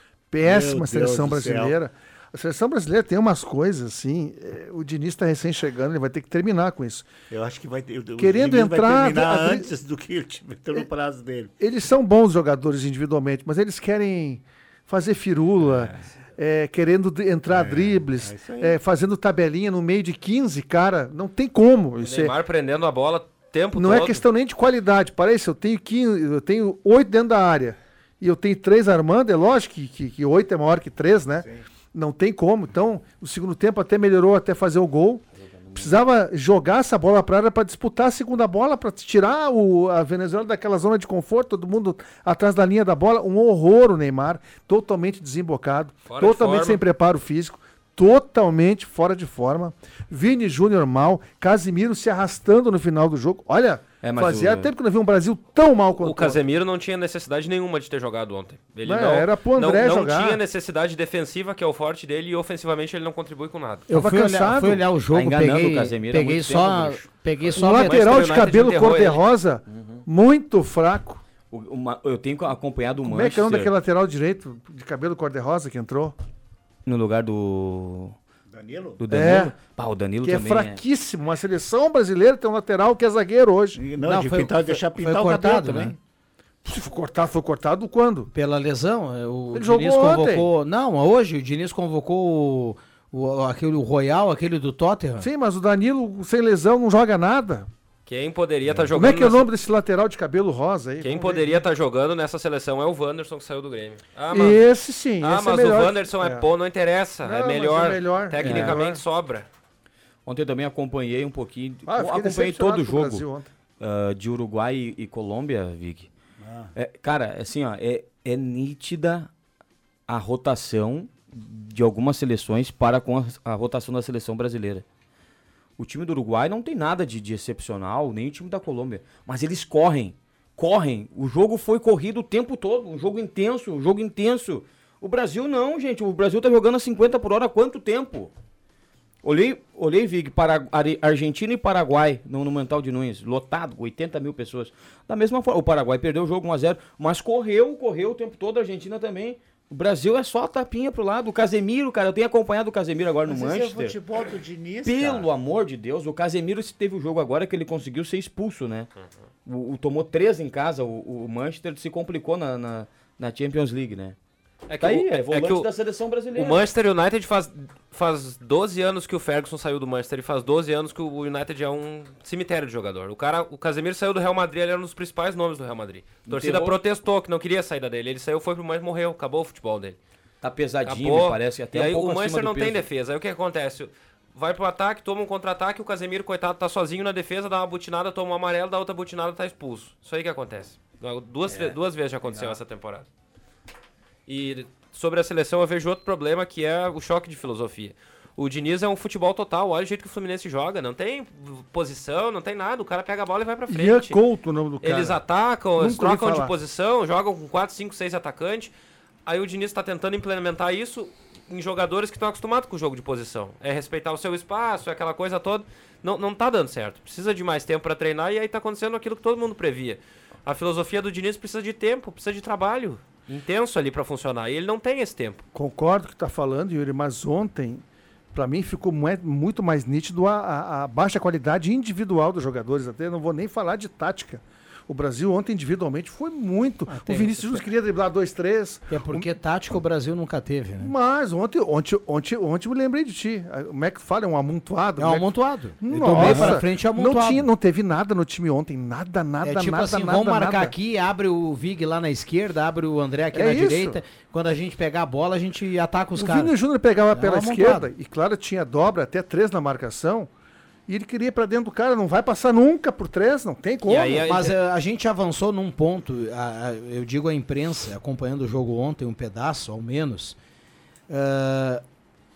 Péssima Meu seleção Deus brasileira. A seleção brasileira tem umas coisas assim. eh, O Diniz está recém chegando, ele vai ter que terminar com isso. Eu acho que vai ter. o Querendo entrar, terminar abrir- antes do que ele meteu no prazo dele. Eles são bons jogadores individualmente, mas eles querem fazer firula, eh, querendo dri- entrar dribles, é isso aí. eh, fazendo tabelinha no meio de 15, cara. Não tem como. Isso é- Neymar prendendo a bola o tempo não todo. é questão nem de qualidade. Parece, eu tenho 15, eu tenho 8 dentro da área. E eu tenho três armando, é lógico que, que, que 8 é maior que 3, né? Não tem como. Então, no segundo tempo até melhorou até fazer o gol. Precisava jogar essa bola para área para disputar a segunda bola, para tirar o, a Venezuela daquela zona de conforto, todo mundo atrás da linha da bola. Um horror o Neymar, totalmente desembocado, Fora totalmente sem preparo físico, totalmente fora de forma. Vini Júnior mal, Casimiro se arrastando no final do jogo. Olha, É, fazia o- tempo que não vi um Brasil tão mal quanto O Casemiro não tinha necessidade nenhuma de ter jogado ontem. Ele Não, não, era pro André não, não jogar. tinha necessidade defensiva, que é o forte dele, e ofensivamente ele não contribui com nada. Eu Tava fui olhar, fui olhar o jogo, Tá peguei, o Casemiro peguei só, tempo, peguei Um só a lateral de cabelo cor-de-rosa, muito fraco. O- uma- eu tenho acompanhado o Como é que é o nome Manchester daquele lateral direito de cabelo cor-de-rosa que entrou? No lugar do, Danilo? do Danilo. É. Pá, o Danilo Que é também fraquíssimo. Uma seleção brasileira tem um lateral que é zagueiro hoje. Não, Não, de foi- pintar, foi- deixar foi pintar o cortado, também. né? Se for cortado, foi cortado quando? Pela lesão, é, o Ele Diniz jogou convocou. Não, hoje o Diniz convocou o, o- aquele o Royal, aquele do Tottenham. Sim, mas o Danilo sem lesão não joga nada. Quem poderia estar jogando Como é que é o nessa- nome desse lateral de cabelo rosa aí? Quem Vamos poderia estar jogando nessa seleção é o Wanderson que saiu do Grêmio. Ah, mas, Esse sim, ah, esse mas é melhor. o Wanderson é, bom, não interessa. Não, é melhor. é melhor. Tecnicamente É. sobra. Ontem eu também acompanhei um pouquinho. Ah, acompanhei todo o jogo ah, de Uruguai e, e Colômbia, Vig. Ah. É, cara, assim, ó, é, é nítida a rotação de algumas seleções para com a, a rotação da seleção brasileira. O time do Uruguai não tem nada de, de excepcional, nem o time da Colômbia. Mas eles correm, correm. O jogo foi corrido o tempo todo, um jogo intenso, um jogo intenso. O Brasil não, gente. O Brasil tá jogando a 50 por hora há quanto tempo? Olhei, olhei Vig, para Argentina e Paraguai no Monumental de Nunes, lotado, 80 mil pessoas. Da mesma forma, o Paraguai perdeu o jogo 1x0, mas correu, correu o tempo todo, a Argentina também. O Brasil é só tapinha pro lado. O Casemiro, cara, eu tenho acompanhado o Casemiro agora Mas no é Manchester. futebol do Diniz, Pelo cara. amor de Deus, o Casemiro se teve o jogo agora que ele conseguiu ser expulso, né? O, o- tomou três em casa, o, o Manchester se complicou na, na, na Champions League, né? É tá aí, o- é volante que o- da seleção brasileira. O Manchester United faz, faz 12 anos que o Ferguson saiu do Manchester e faz 12 anos que o United é um cemitério de jogador. O cara, o Casemiro saiu do Real Madrid, ele era um dos principais nomes do Real Madrid. A torcida Enterrou. protestou que não queria a saída dele. Ele saiu, foi pro Manchester, morreu, acabou o futebol dele. Tá pesadinho, Acabou. me parece, até e um aí pouco o Manchester não tem peso. defesa. Aí o que acontece? Vai pro ataque, toma um contra-ataque, o Casemiro, coitado, tá sozinho na defesa, dá uma butinada, toma um amarelo, dá outra butinada, tá expulso. Isso aí que acontece. Duas, ve- duas vezes já aconteceu essa temporada. E sobre a seleção eu vejo outro problema que é o choque de filosofia. O Diniz é um futebol total, olha o jeito que o Fluminense joga, não tem posição, não tem nada, o cara pega a bola e vai pra Ian frente. Couto, o nome do cara. Eles atacam, eles Nunca trocam de posição, jogam com 4, 5, 6 atacantes. Aí o Diniz está tentando implementar isso em jogadores que estão acostumados com o jogo de posição. É respeitar o seu espaço, é aquela coisa toda. Não, não tá dando certo. Precisa de mais tempo para treinar e aí tá acontecendo aquilo que todo mundo previa. A filosofia do Diniz precisa de tempo, precisa de trabalho intenso ali para funcionar. E ele não tem esse tempo. Concordo que tá falando, Yuri, mas ontem, pra mim, ficou muito mais nítido a, a- a baixa qualidade individual dos jogadores. Até não vou nem falar de tática. O Brasil ontem, individualmente, foi muito. tem- o Vinícius Júnior queria driblar dois, três. É porque tática o Brasil nunca teve, né? Mas ontem, ontem, ontem, ontem eu me lembrei de ti. Ah, Como é que fala? É um amontoado. É um Como que- amontoado. Do Nossa, meio pra frente é não, amontoado. tinha, não teve nada no time ontem. Nada, nada, É tipo nada, assim, nada, vamos marcar nada. aqui, abre o Vig lá na esquerda, abre o André aqui É na isso. direita. Quando a gente pegar a bola, a gente ataca os o caras. Vini Júnior pegava É pela esquerda e, claro, tinha dobra, até três na marcação. E ele queria ir pra dentro do cara, não vai passar nunca por três, não tem como. Mas eh, a gente avançou num ponto, a- a- eu digo a imprensa, acompanhando o jogo ontem, um pedaço ao menos. eh,